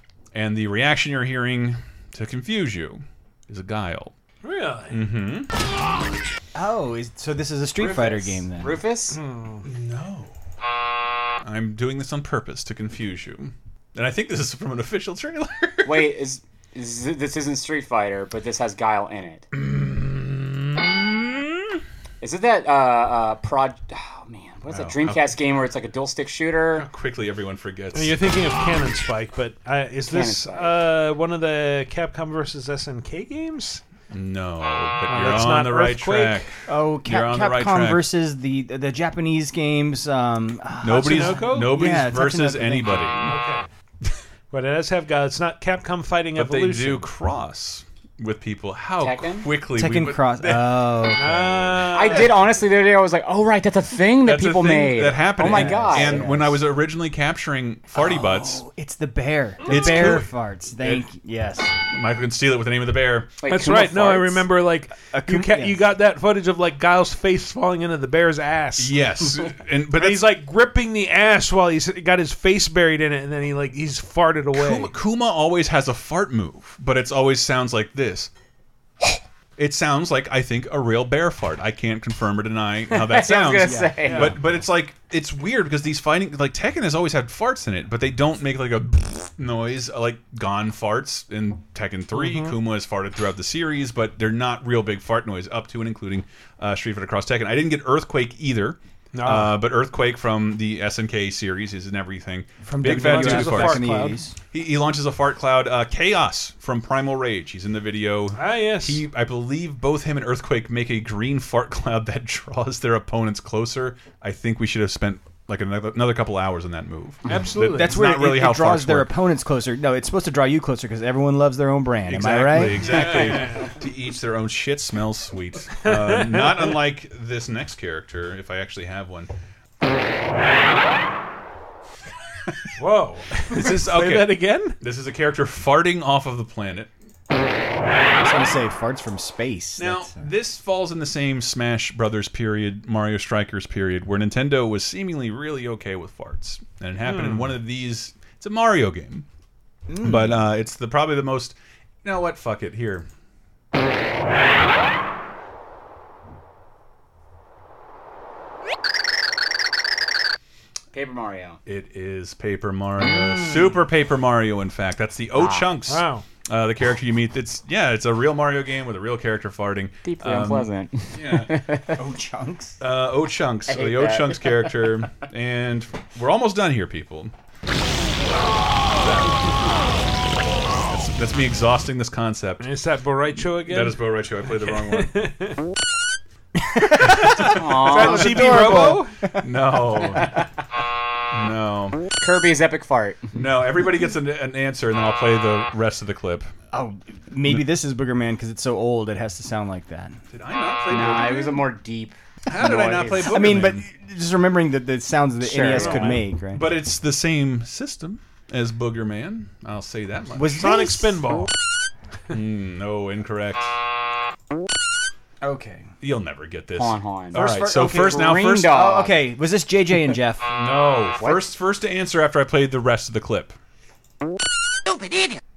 and the reaction you're hearing to confuse you is a guile. Really? Mm-hmm. Oh, is, so this is a Street Fighter game then? Rufus? Hmm. No. I'm doing this on purpose to confuse you. And I think this is from an official trailer. Wait, is, is this isn't Street Fighter, but this has Guile in it? Is it that uh, uh, prod? Oh man, what's that Oh, Dreamcast game where it's like a dual stick shooter? Quickly, everyone forgets. You're thinking of Cannon Spike, but uh, is Cannon this Spike. uh, one of the Capcom versus SNK games? No, Oh, but you're that's on not the right Earthquake. track. Oh, you're Cap- on Capcom the right track. versus the the Japanese games. Um, ah, Nobody's Tatsunoko? nobody's Yeah, versus Tatsunoko. anybody. But it does have God. It's not Capcom Fighting But they Evolution. do cross with people. How Tekken? quickly Tekken we Cross. Oh, okay. I did honestly the other day. I was like, oh right, that's a thing that Uh, That's a people thing made. that happened. Oh my And- god. And when I was originally capturing Oh. Farty Butts, it's the bear. The It's bear cool. farts. Thank yes. Michael can steal it with the name of the bear. That's right. No, I remember like you, Kuma- ca- yeah. you got that footage of like Giles' face falling into the bear's ass. Yes, and but And he's like gripping the ass while he's got his face buried in it, and then he like he's farted away. Kuma, Kuma always has a fart move, but it's always sounds like this. It sounds like I think a real bear fart. I can't confirm or deny how I that was sounds. gonna say. Yeah. But but it's like it's weird because these fighting like Tekken has always had farts in it, but they don't make like a noise like Gone farts in Tekken 3. Mm-hmm. Mhm. Kuma has farted throughout the series, but they're not real big fart noise up to and including uh, Street Fighter Cross Tekken. I didn't get Earthquake either. No. Uh, but Earthquake from the SNK series is in everything. From Big WWF Fat Dude back farts. in the 80s. He, he launches a fart cloud. Uh, Chaos from Primal Rage. He's in the video. Ah, yes. He, I believe both him and Earthquake make a green fart cloud that draws their opponents closer. I think we should have spent like another, another couple hours on that move. That- That's That's where not really it, how it draws farts their work. opponents closer. No, it's supposed to draw you closer because everyone loves their own brand. Exactly, am I right? exactly. to each their own shit smells sweet. Uh, not unlike this next character, if I actually have one. Whoa! This is okay. Say that again? This is a character farting off of the planet. I was gonna say farts from space. Now, That's- this falls in the same Smash Brothers period, Mario Strikers period, where Nintendo was seemingly really okay with farts, and it happened in Hmm. one of these. It's a Mario game, Mm. but uh, it's the probably the most. You know what? Fuck it. Here. Paper Mario. It is Paper Mario, Super Paper Mario. In fact, that's the O Ah. Chunks. Wow. Uh, the character you meet. It's yeah, it's a real Mario game with a real character farting. Deeply Um, unpleasant. Yeah. oh chunks. Uh, O Chunks, I hate the O that. Chunks character, and we're almost done here, people. That's, that's me exhausting this concept. Is that Boraicho again? That is Bo Right Show. I played the wrong one. Aw. Is that GB Robo? No. No. Kirby's epic fart. No, everybody gets an, an answer, and then I'll play the rest of the clip. Oh, maybe this is Booger Man because it's so old. It has to sound like that. Did I not play Nah, Booger it was a Man? more deep. How did I not play Booger I mean, Man? but just remembering the, the sounds that Sure. NES could No, I- make, right? But it's the same system as Booger Man. I'll say that much. Was Sonic this- Spinball? no, incorrect. Okay. You'll never get this. Hold on, hold on. All First right, fir- so okay, first now, Green first. Dog. Oh, okay, was this JJ and Jeff? Oh, no, first, first to answer after I played the rest of the clip. Stupid idiot.